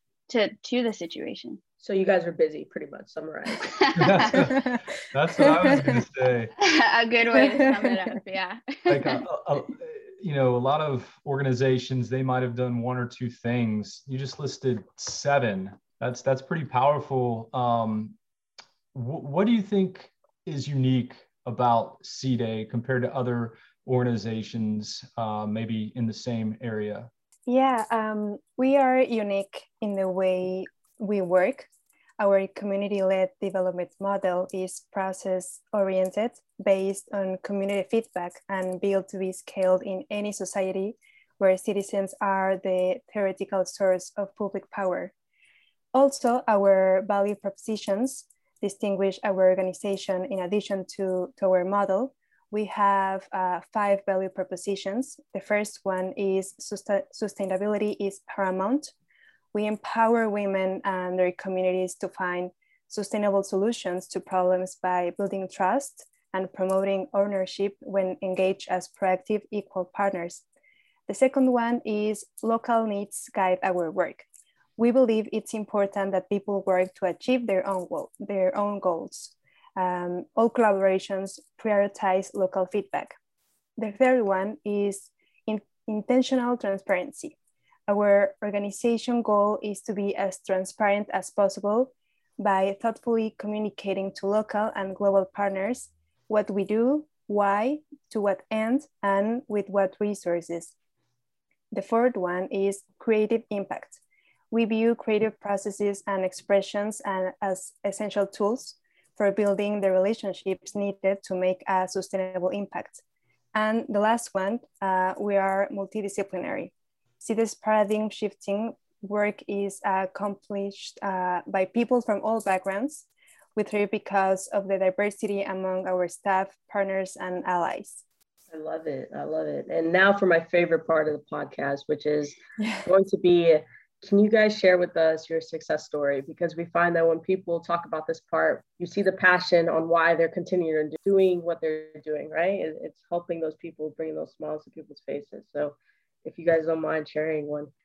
to to the situation. So you guys are busy, pretty much. Summarize. that's, that's, what I was going to say. a good way to sum it up. Yeah. like a, a, you know, a lot of organizations they might have done one or two things. You just listed seven. That's that's pretty powerful. Um, wh- what do you think is unique about PSYDEH compared to other organizations, uh, maybe in the same area? Yeah, um, we are unique in the way we work. Our community-led development model is process-oriented, based on community feedback and built to be scaled in any society where citizens are the theoretical source of public power. Also, our value propositions distinguish our organization in addition to, to our model. We have uh, five value propositions. The first one is sustainability is paramount we empower women and their communities to find sustainable solutions to problems by building trust and promoting ownership when engaged as proactive equal partners. The second one is local needs guide our work. We believe it's important that people work to achieve their own, their own goals. Um, all collaborations prioritize local feedback. The third one is in, intentional transparency. Our organization goal is to be as transparent as possible by thoughtfully communicating to local and global partners what we do, why, to what end, and with what resources. The fourth one is creative impact. We view creative processes and expressions as essential tools for building the relationships needed to make a sustainable impact. And the last one, uh, we are multidisciplinary see this paradigm shifting work is accomplished uh, by people from all backgrounds with her because of the diversity among our staff, partners, and allies. I love it. I love it. And now for my favorite part of the podcast, which is yeah. going to be can you guys share with us your success story? Because we find that when people talk about this part, you see the passion on why they're continuing doing what they're doing, right? It's helping those people, bringing those smiles to people's faces. So if you guys don't mind sharing one.